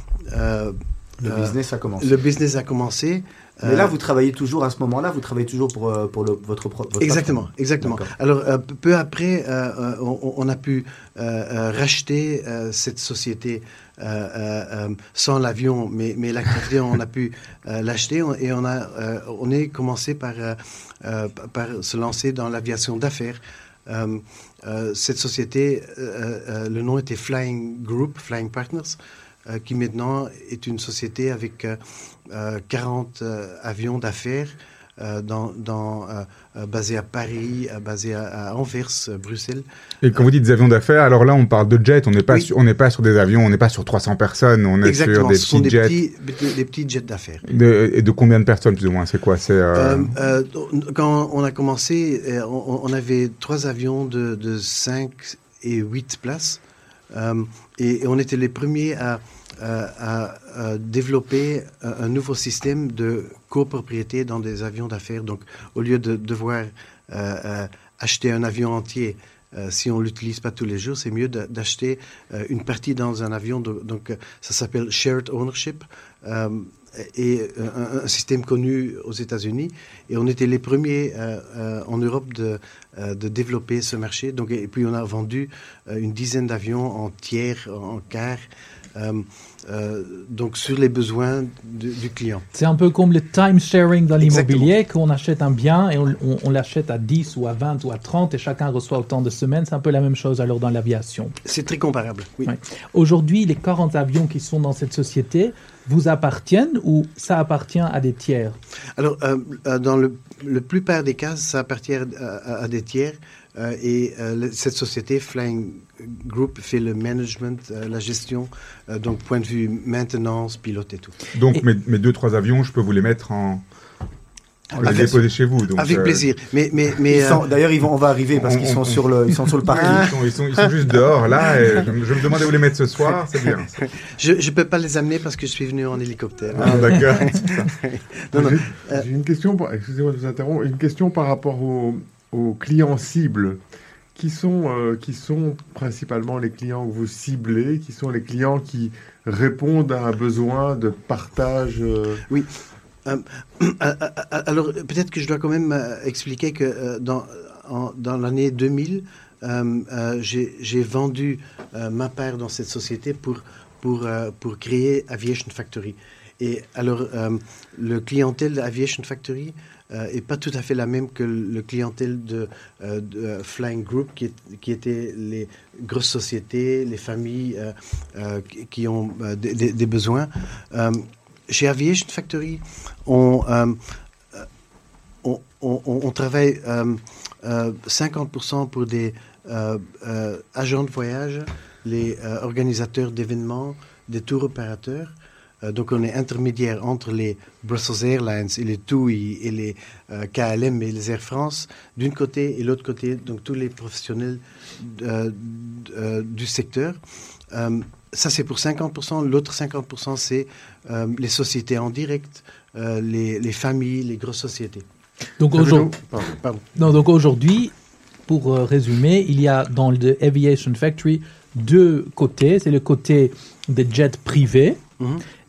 Le business a commencé. Le business a commencé. Mais là, vous travaillez toujours à ce moment-là, vous travaillez toujours pour, pour le, votre propre. Exactement, exactement. Alors, peu après, on, on, a pu racheter cette société sans l'avion, mais, mais l'activité, on a pu l'acheter et on, a, on est commencé par, par se lancer dans l'aviation d'affaires. Euh, cette société, euh, euh, le nom était Flying Group, Flying Partners, qui maintenant est une société avec 40 avions d'affaires euh, dans, dans euh, euh, basé à Paris, basé à, Anvers, Bruxelles. Et quand vous dites avions d'affaires, alors là on parle de jets, on n'est pas, sur, on n'est pas sur des avions, on n'est pas sur 300 personnes, on est sur des petits des jets. Petits, des petits jets d'affaires. et de combien de personnes plus ou moins C'est quoi C'est quand on a commencé, on, avait trois avions de, de 5 et 8 places. et, on était les premiers à à, développer un nouveau système de copropriété dans des avions d'affaires. Donc, au lieu de devoir euh, euh, acheter un avion entier, euh, si on l'utilise pas tous les jours, c'est mieux d'acheter une partie dans un avion. donc, ça s'appelle shared ownership et un, système connu aux États-Unis. Et on était les premiers en Europe de, de, développer ce marché. Donc, et puis on a vendu une dizaine d'avions en tiers, en quart. Euh, euh, donc sur les besoins du, client. C'est un peu comme le time sharing dans l'immobilier, qu'on achète un bien et on, l'achète à 10 ou à 20 ou à 30 et chacun reçoit autant de semaines. C'est un peu la même chose alors dans l'aviation. C'est très comparable, oui. Aujourd'hui, les 40 avions qui sont dans cette société vous appartiennent ou ça appartient à des tiers? Alors, euh, dans le, le, plupart des cas, ça appartient à des tiers. Euh, et euh, cette société, Flying Group, fait le management, euh, la gestion, donc point de vue maintenance, pilote et tout. Donc mes, mes, deux, trois avions, je peux vous les mettre en... les déposer chez vous. Donc, avec plaisir. Mais, mais, mais D'ailleurs, ils vont, on va arriver parce qu'ils sont sur le, ils sont sur le parking. Ils sont, ils sont, juste dehors là. Et je, me demandais où les mettre ce soir. C'est bien. je ne peux pas les amener parce que je suis venu en hélicoptère. Ah, d'accord. J'ai une question. Excusez-moi de vous interrompre. Une question par rapport au, aux clients cibles, qui sont, euh, qui sont principalement les clients que vous ciblez, qui sont les clients qui répondent à un besoin de partage euh, Oui. Euh, alors, peut-être que je dois quand même expliquer que dans, dans l'année 2000, j'ai vendu ma part dans cette société pour, pour, pour créer Aviation Factory. Et alors, le clientèle d'Aviation Factory, euh, et pas tout à fait la même que le clientèle de, euh, euh, Flying Group, qui, qui étaient les grosses sociétés, les familles qui ont des, besoins. chez Aviation Factory, on, on, on, travaille 50% pour des agents de voyage, les organisateurs d'événements, des tours opérateurs. Euh, donc on est intermédiaire entre les Brussels Airlines et les TUI et les euh, KLM et les Air France d'une côté et l'autre côté, donc tous les professionnels euh, du secteur. ça c'est pour 50%, l'autre 50% c'est les sociétés en direct, les, les, familles, les grosses sociétés. Donc aujourd'hui, donc aujourd'hui, pour résumer, il y a dans le Aviation Factory deux côtés. C'est le côté des jets privés. Mhm.